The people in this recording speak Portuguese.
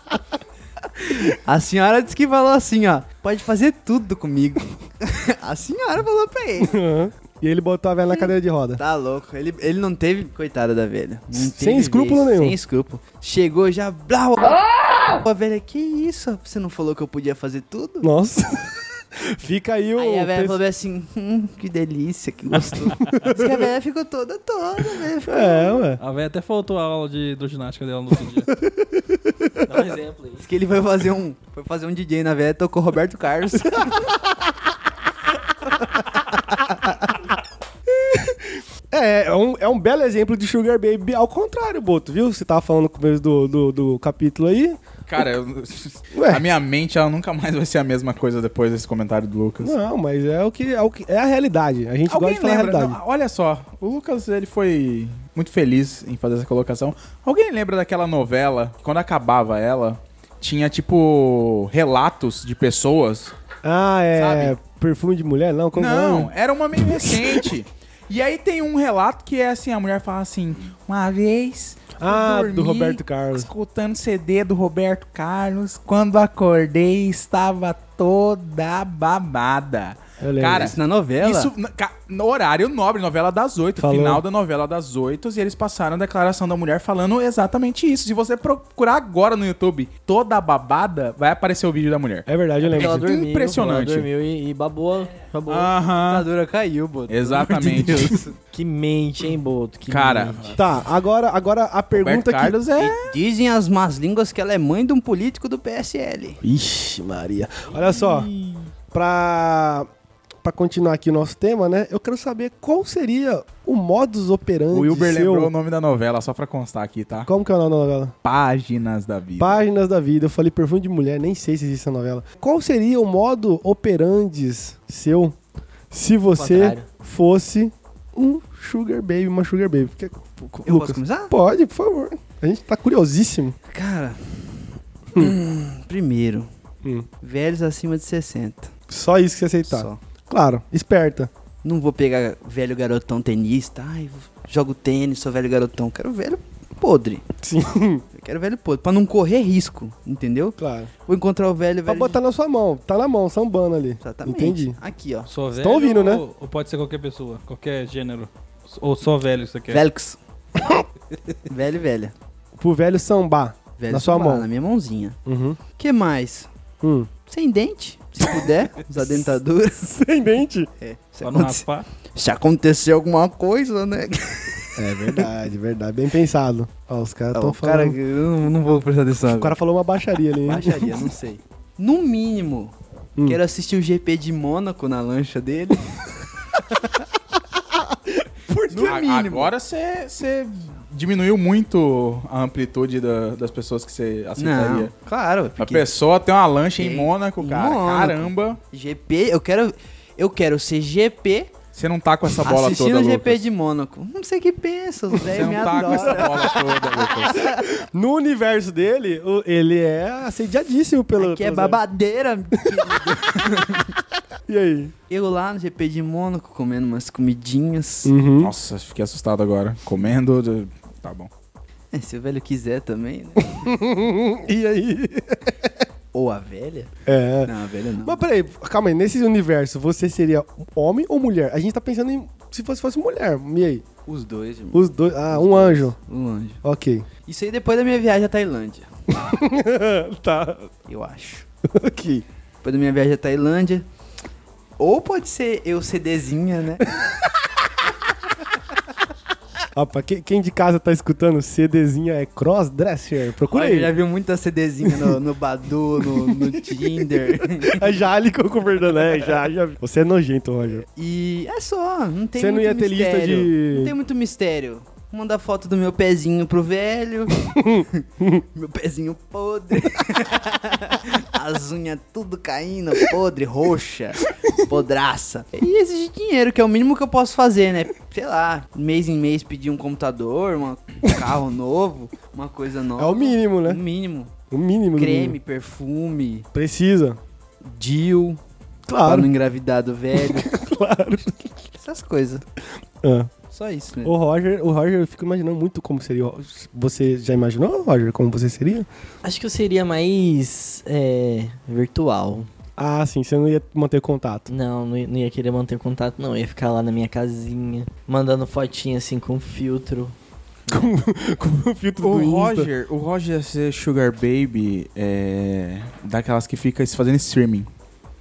A senhora disse que falou assim, ó. Pode fazer tudo comigo. A senhora falou pra ele. Aham. E ele botou a velha na cadeira de roda. Tá louco. Ele, ele não teve. Coitada da velha. Não Sem teve escrúpulo vez, nenhum. Sem escrúpulo. Chegou já. Blá, blá, blá. A velha, que isso? Você não falou que eu podia fazer tudo? Nossa. Fica aí o. Aí a velha pens- falou assim, hum, que delícia, que gostoso. Diz que a velha ficou toda, toda, né? velho. Ficou... É, ué. A velha até faltou a aula de hidroginástica dela no outro dia. Dá um exemplo aí. Diz que ele foi fazer um, foi fazer um DJ na velha, tocou Roberto Carlos. É, é um, é um belo exemplo de Sugar Baby ao contrário, Boto, viu? Você tava falando no começo do, do, do capítulo aí. Cara, eu- Ué. a minha mente ela nunca mais vai ser a mesma coisa depois desse comentário do Lucas. Não, mas é o que é, o que, é a realidade. A gente gosta de falar a realidade. não, olha só, o Lucas ele foi muito feliz em fazer essa colocação. Alguém lembra daquela novela, que quando acabava ela, tinha tipo relatos de pessoas? Ah, é. Perfume de mulher? Não, como Não, é? era uma meio recente. E aí tem um relato que é assim, a mulher fala assim, uma vez eu Ah, do dormi Roberto Carlos. Escutando CD do Roberto Carlos, quando acordei estava toda babada. Eu lembro. Cara, Isso na novela. isso na- ca- no horário nobre, novela das oito, Falou. final da novela das oito, e eles passaram a declaração da mulher falando exatamente isso. Se você procurar agora no YouTube, toda babada, vai aparecer o vídeo da mulher. É verdade, eu lembro. Ela disso. dormiu, Impressionante. Ela dormiu e, e babou, babou. A Aham. ditadura caiu, Boto. Exatamente. Pelo amor de Deus. É. Que mente, hein, Boto? Que Cara, mente. Tá, agora, agora a pergunta Roberto que. Carlos é. E dizem as más línguas que ela é mãe de um político do PSL. Ixi, Maria. Olha só, pra, pra continuar aqui o nosso tema, né? Eu quero saber qual seria o modus operandi O Wilber seu... lembrou o nome da novela, só pra constar aqui, tá? Como que é o nome da novela? Páginas da Vida. Páginas da Vida. Eu falei Perfume de Mulher, nem sei se existe essa novela. Qual seria o modo operandes seu se você contrário. fosse um sugar baby, uma sugar baby? Porque, Eu Lucas, posso começar? pode, por favor. A gente tá curiosíssimo. Cara. hum, primeiro, Hum. velhos acima de 60. Só isso que você Tá. aceitar. Só. Claro, esperta. Não vou pegar velho garotão tenista. Ai, eu jogo tênis, sou velho garotão. Quero velho podre. Sim, Eu quero velho podre. Pra não correr risco, entendeu? claro. Vou encontrar o velho, Pra velho. botar na sua mão. Tá na mão, sambando ali. Exatamente. Entendi. Aqui, ó. Só velho. Estão ouvindo, né? Ou, ou pode ser qualquer pessoa, qualquer gênero. Ou só velho você quer. Velcos. velho, e velha. Pro velho sambar. Velho Na sua suado, mão. Na minha mãozinha. Uhum. que mais? Hum. Sem dente, se puder, usar dentadura. Tem dente? É, se, Pra não aconte- raspar. se acontecer alguma coisa, né? É verdade, verdade. Bem pensado. Ó, os caras tão o cara, falando. eu não, não vou prestar atenção. O cara falou uma baixaria ali, hein? Baixaria, não sei. No mínimo, Hum. quero assistir o GP de Mônaco na lancha dele. No a- Agora você diminuiu muito a amplitude da- das pessoas que você aceitaria. Não, claro. A Porque pessoa tem uma lancha em Em- Mônaco, em cara. Mônaco. Caramba. GP, eu quero... Eu quero ser GP Você não tá com essa bola assistindo toda, o GP Lucas. de Mônaco. Não sei o que pensa, os Você velhos me não tá com essa adoram. bola toda, Lucas. No universo dele, o- ele é assediadíssimo pelo. Aqui é pelos- babadeira, E aí? Eu lá no GP de Mônaco, comendo umas comidinhas. Hum. Uhum. Nossa, fiquei assustado agora. Comendo. de- Tá bom. É, se o velho quiser também, né? E aí? Ou a velha? É. Não, a velha não. Mas peraí, calma aí. Nesse universo, você seria homem ou mulher? A gente tá pensando em. Se fosse, fosse mulher. E aí? Os dois, irmão. Os dois. Ah, um anjo. Hum. O anjo. Ok. Isso aí depois da minha viagem à Tailândia, tá. eu acho. Ok. Depois da minha viagem à Tailândia. Ou pode ser eu CDzinha, né? Opa, que- quem de casa tá escutando, CDzinha é Crossdresser. Procura Olha, eu já aí. vi muita CDzinha no, no Badu, no, no Tinder. A Jali conversando, né? Já, já. vi. Você é nojento, Roger. E é só, não tem Você não muito ia ter lista mistério. de- Não tem muito mistério. Manda foto do meu pezinho pro velho. meu pezinho podre. As unhas tudo caindo, podre, roxa, podraça. E exige dinheiro, que é o mínimo que eu posso fazer, né? Sei lá, mês em mês pedir um computador, uma- um carro novo, uma coisa nova. É o mínimo, O né? mínimo. O mínimo. do mínimo. Creme, perfume, Precisa. deal, pra Claro. não engravidar do velho. Claro. Essas coisas. É. Ah. Só isso, né? O Roger, o Roger, eu fico imaginando muito como seria. o- Você já imaginou, Roger, como você seria? Acho que eu seria mais é, virtual. Ah, sim, você não ia manter contato. Não, não ia, não ia querer manter contato, não. Eu ia ficar lá na minha casinha, mandando fotinha assim com filtro. Com o filtro O do Insta. Roger, o Roger ia ser Sugar Baby é, daquelas que fica fazendo streaming.